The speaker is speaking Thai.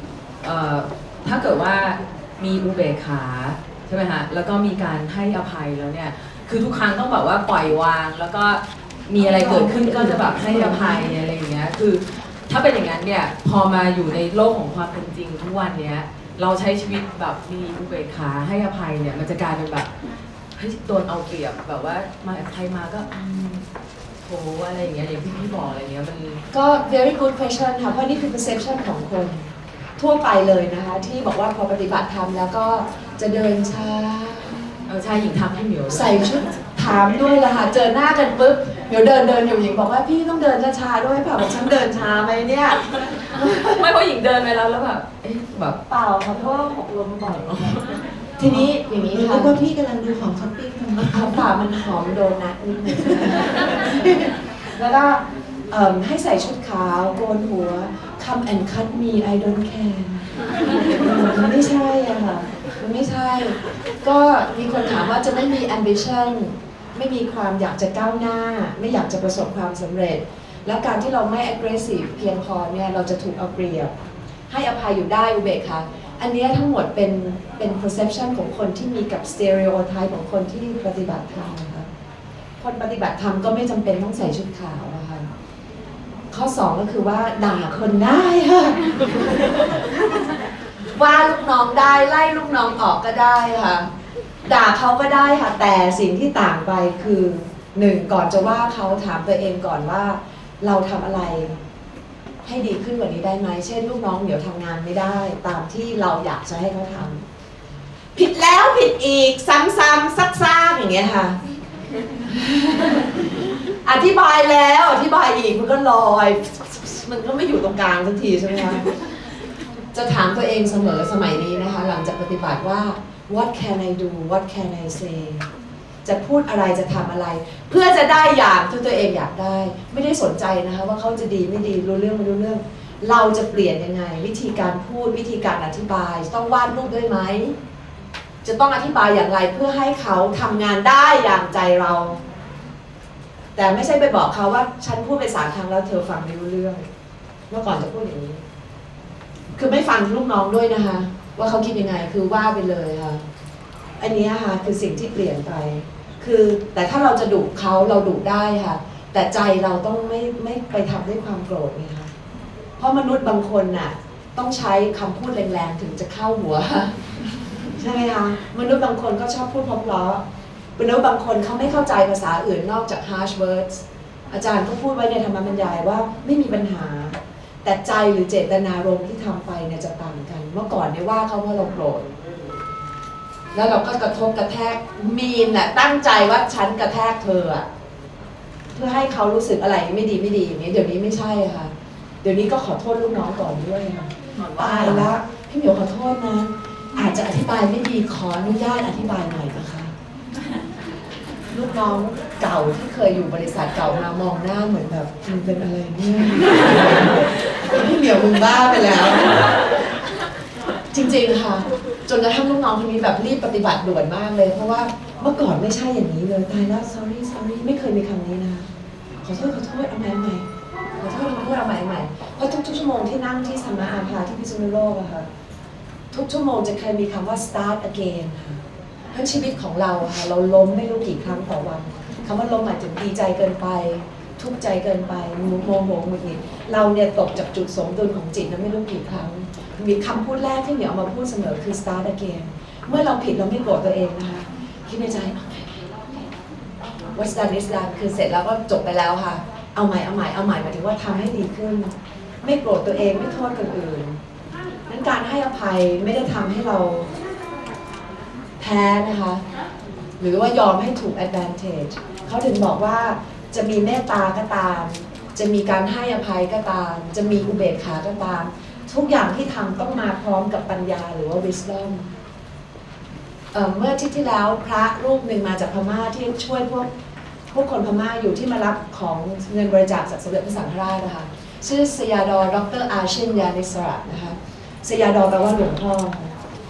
เอ่อถ้าเกิดว่ามีอุเบกขาใช่ไหมฮะแล้วก็มีการให้อภัยแล้วเนี่ยคือทุกครั้งต้องแบบว่าปล่อยวางแล้วก็มีอะไรเกิดขึ้นก็จะแบบให้อภัยอะไรอย่างเงี้ยคือถ้าเป็นอย่างนั้นเนี่ยพอมาอยู่ในโลกของความเป็นจริงทุกวันเนี้ยเราใช้ชีวิตแบบมีอุเบกขาให้อภัยเนี่ยมันจะกลายเป็นแบบเฮ้ยโดนเอาเปรียบแบบว่ามาใครมาก็อืมโหอะไรอย่างเงี้ยอย่างที่พี่บอกอะไรเงี้ยมันก็ very good question ค่ะ เพราะนี่คือ perception ของคนทั่วไปเลยนะคะ ที่บอกว่าพอปฏิบัติธรรมแล้วก็จะเดินช้า เออใช่หญิงทำให้เหมียวด้วย ใส่ชุดถามด้วยละค่ะ เจอหน้ากันปุ๊บ เดี๋ยวเดินเดินอยู่หญิงบอกว่าพี่ต้องเดินช้าๆด้วยเปล่าบอกฉันเดินช้าไหมเนี่ย ไม่เพราะหญิงเดินไปแล้วแล้วแบบเอ๊ะแบบเปล่าค่ะเพราะว่าหกล้มบ่อยทีนี้อย่างนี้นึค่ะกว่าพี่กำลังดูของช้อปปิ้งอยู่เอาฝ่ามันหอมโดนัทนิดนึงแล้วก็เอิ่มให้ใส่ชุดขาวโกนหัว come and cut me I don't care มันไม่ใช่อะค่ะ มันไม่ใช่ ก็มีคนถามว่าจะไม่มี ambition ไม่มีความอยากจะก้าวหน้า ไม่อยากจะประสบความสำเร็จ และการที่เราไม่ aggressive เพียงพอเนี่ยเราจะถูกเอาเปรียบ ให้อภัยอยู่ได้อุเบกคะอันเนี้ยทั้งหมดเป็นเป็น perception ของคนที่มีกับ stereotype ของคนที่ปฏิบัติธรรมนะคะคนปฏิบัติธรรมก็ไม่จำเป็นต้องใส่ชุดขาวนะคะข้อสองก็คือว่าด่าคนได้ค่ะว่าลูกน้องได้ไล่ลูกน้องออกก็ได้ค่ะ ด่าเขาก็ได้ค่ะ แต่สิ่งที่ต่างไปคือหนึ่งก่อนจะว่าเขาถามตัวเองก่อนว่า เราทำอะไร ให้ดีขึ้นกว่านี้ได้ไหมเช่น ลูกน้องเดี๋ยวทำงานไม่ได้ ตามที่เราอยากจะให้เขาทำผิดแล้วผิดอีกซ้ำๆซักๆอย่างเงี้ยค่ะ อธิบายแล้วอธิบายอีกมันก็ลอย มันก็ไม่อยู่ตรงกลางสักทีใช่ไหมคะ จะถามตัวเองเสมอสมัยนี้นะคะ หลังจากปฏิบัติว่า what can I do what can I say จะพูดอะไรจะทำอะไร เพื่อจะได้อย่างที่ตัวเองอยากได้ ไม่ได้สนใจนะคะว่าเขาจะดีไม่ดีรู้เรื่องไม่รู้เรื่อง เราจะเปลี่ยนยังไง วิธีการพูดวิธีการอธิบาย ต้องวาดรูปด้วยไหมจะต้องอธิบายอย่างไรเพื่อให้เขาทำงานได้อย่างใจเรา แต่ไม่ใช่ไปบอกเขาว่าฉันพูดไปสามครั้งแล้วเธอฟังไม่รู้เรื่อง เมื่อก่อนจะพูดอย่างนี้ คือไม่ฟังลูกน้องด้วยนะคะ ว่าเขาคิดยังไงคือว่าไปเลยค่ะ อันนี้ค่ะคือสิ่งที่เปลี่ยนไป คือแต่ถ้าเราจะดุเขาเราดุได้ค่ะ แต่ใจเราต้องไม่ไม่ไปทำด้วยความโกรธไงคะเพราะมนุษย์บางคนน่ะ ต้องใช้คำพูดแรงๆถึงจะเข้าหัว ใช่ไหมคะมนุษย์บางคนก็ชอบพูดเพราะๆมนุษย์บางคนเขาไม่เข้าใจภาษาอื่นนอกจาก harsh words อาจารย์ก็พูดไว้ในธรรมบรรยายว่าไม่มีปัญหา แต่ใจหรือเจตนารมณ์ที่ทำไปเนี่ยจะต่างกัน เมื่อก่อนเนี่ยว่าเขาเพราะเราโกรธแล้วเราก็กระทบกระแทกมีนน่ะตั้งใจว่าฉันกระแทกเธออะเพื่อให้เขารู้สึกอะไรไม่ดีไม่ดีอย่างนี้เดี๋ยวนี้ไม่ใช่ค่ะ เดี๋ยวนี้ก็ขอโทษลูกน้องก่อนด้วยค่ะตายละพี่เหมียวขอโทษนะ อาจจะอธิบายไม่ดีขออนุญาตอธิบายหน่อยนะคะ ลูกน้อง เก่าที่เคยอยู่บริษัทเก่ามามองหน้าเหมือนแบบมึงเป็นอะไรเนี่ยพี่เหมียวมึงบ้าไปแล้ว จริงๆค่ะ จนกระทั่งลูกน้องคนนี้แบบรีบปฏิบัติด่วนมากเลย เพราะว่าเมื่อก่อนไม่ใช่อย่างนี้เลยตายแล้ว sorry sorry ไม่เคยมีคำนี้นะขอโทษขอโทษเอาใหม่เอาใหม่ขอโทษขอโทษเอาใหม่เอาใหม่เพราะทุกๆชั่วโมงที่นั่งที่สมมาอาภาที่พิษณุโลกอะค่ะทุกชั่วโมงจะเคยมีคำว่า start again ค่ะเพราะชีวิตของเราอะค่ะเราล้มไม่รู้กี่ครั้งต่อวัน คำว่าล้มหมายถึงดีใจเกินไป ทุกข์ใจเกินไปโมโหหงุดหงิดเราเนี่ยตกจากจุดสมดุลของจิตนะไม่รู้กี่ครั้ง มีคำพูดแรกที่เหมียวเอามาพูดเสมอคือ start again เมื่อเราผิดเราไม่โกรธตัวเองนะคะคิดในใจ what's done is done คือเสร็จแล้วก็จบไปแล้วค่ะ เอาใหม่เอาใหม่เอาใหม่หมายถึงว่าทำให้ดีขึ้น ไม่โกรธตัวเองไม่โทษคนอื่นนั้นการให้อภัยไม่ได้ทำให้เราแพ้นะคะ หรือว่ายอมให้ถูก advantage เขาถึงบอกว่าจะมีเมตตาก็ตาม จะมีการให้อภัยก็ตาม จะมีอุเบกขาก็ตาม ทุกอย่างที่ทำต้องมาพร้อมกับปัญญาหรือว่า wisdom เเมื่ออาทิตย์ที่แล้วพระรูปหนึ่งมาจากพม่าที่ช่วยพวกพวกคนพม่าอยู่ที่มารับของเงินบริจาคจากสมเด็จพระสังฆราชนะคะชื่อสยาดอดรอาเชนยานิสระนะคะสยาดอแปลว่าหลวงพ่อ